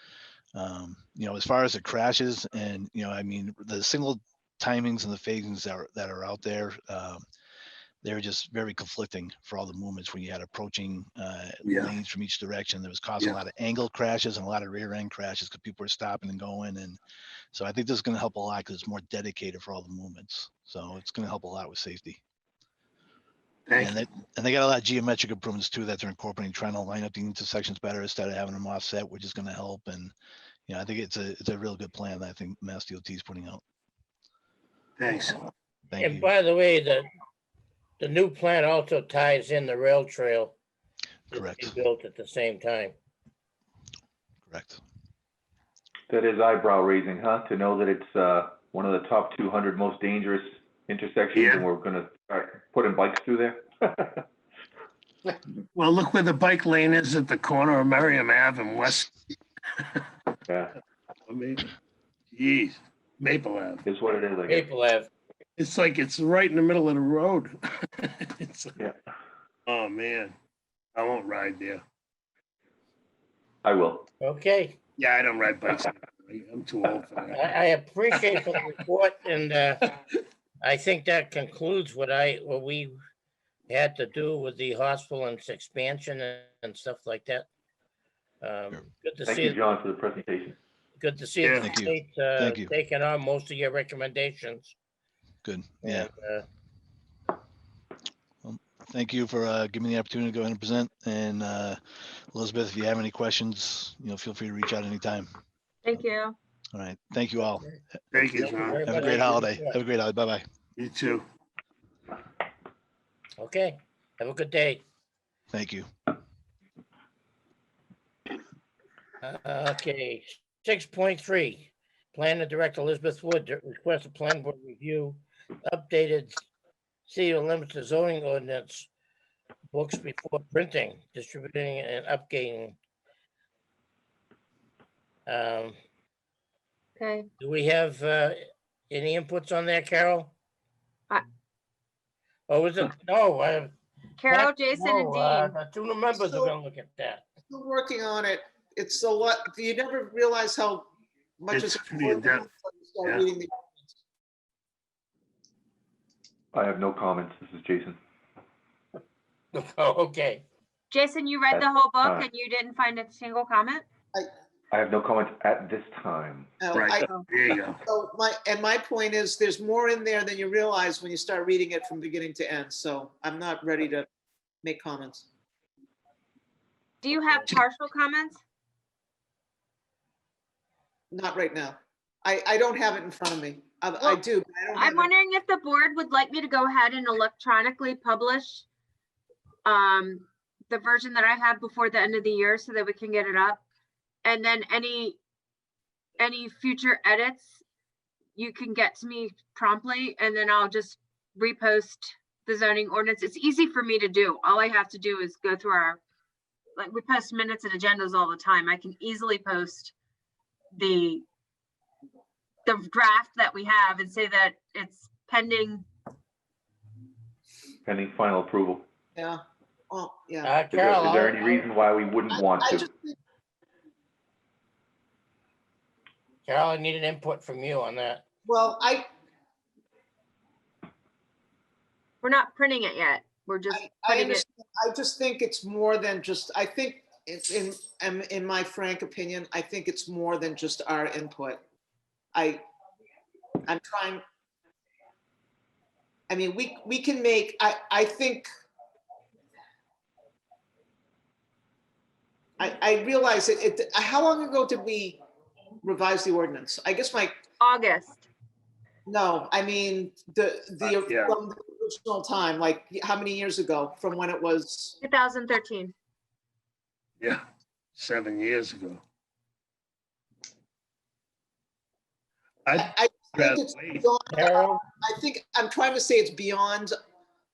Um, you know, as far as the crashes and, you know, I mean, the single timings and the phasings that are, that are out there, um, they're just very conflicting for all the movements when you had approaching, uh, Yeah, lanes from each direction. There was causing a Yeah. lot of angle crashes and a lot of rear end crashes because people were stopping and going. And so I think this is going to help a lot because it's more dedicated for all the movements. So it's going to help a lot with safety. thank And they, and they got a lot of geometric improvements too that they're incorporating, trying to line up the intersections better instead of having them offset, which is going to help. And, you know, I think it's a, it's a real good plan that I think Mass DOT is putting out. thanks. Thank And you. by the way, the, the new plant also ties in the rail trail. that's Correct. being Built at the same time. Correct. That is eyebrow raising, huh? To know that it's, uh, one of the top two hundred most dangerous intersections Yeah. and we're gonna start putting bikes through there? Well, look where the bike lane is at the corner of Merriam Ave and West, Yeah, I mean, geez, Maple Ave. is what it is, I guess. Maple Ave, It's like it's right in the middle of the road. It's- Yeah. Oh, man, I won't ride there. I will. okay. Yeah, I don't ride bikes. I'm too old for I, that. I appreciate the report and, uh, I think that concludes what I, what we had to do with the hospital and its expansion and- and stuff like that. Sure. Um, good to Thank see, you, John, for the presentation. good to see the Yeah. Thank you. state, uh, Thank you. taking on most of your recommendations. Good. Yeah. And, uh, Thank you for, uh, giving me the opportunity to go ahead and present. And, uh, Elizabeth, if you have any questions, you know, feel free to reach out anytime. Thank you. All right. Thank you all. Thank you, thank you John. very Have a much. great holiday. Have a great holiday. Bye-bye. You too. Okay, have a good day. Thank you. Uh, Okay, six point three, Plan to direct Elizabeth Wood to request a plan board review, updated CEO limits to zoning ordinance books before printing, distributing and updating. Um, Okay. Do we have uh, any inputs on that, Carol? I- Oh, is it, no, I. Carol, Matt, Jason, and no, uh, Dean. the Two new members are gonna look at that. Still working on it. It's a lot, you never realize how much It's is. pretty in-depth, yeah. I have no comments. This is Jason. Oh, Okay, Jason, you read the That's whole book fine. and you didn't find a single comment? I have no comments at this time. Right, there you go. So my, and my point is, there's more in there than you realize when you start reading it from beginning to end, so I'm not ready to make comments. Do you have partial comments? Not right now. I, I don't have it in front of me. I, I Well, do, but I don't have I'm it. wondering if the board would like me to go ahead and electronically publish um, the version that I have before the end of the year so that we can get it up. And then any, any future edits, you can get to me promptly and then I'll just repost the zoning ordinance. It's easy for me to do. All I have to do is go through our, like, we post minutes and agendas all the time. I can easily post the the draft that we have and say that it's pending. Pending final approval. Yeah, oh, yeah. Uh, Is there- Carol. is there I'll- any reason why we wouldn't want I to? just think Carol, I need an input from you on that. Well, I, We're not printing it yet. We're just I- I putting it. understand. I just think it's more than just, I think, it's in, in, in my frank opinion, I think it's more than just our input. I, I'm trying. I mean, we, we can make, I, I think. I, I realize it, it, how long ago did we revise the ordinance? I guess my, August. no, I mean, the, the, Uh, yeah. from the original time, like, how many years ago from when it was? 2013. Yeah, seven years ago. I, I I think it's Bradley. beyond, Carol, I think, I'm trying to say it's beyond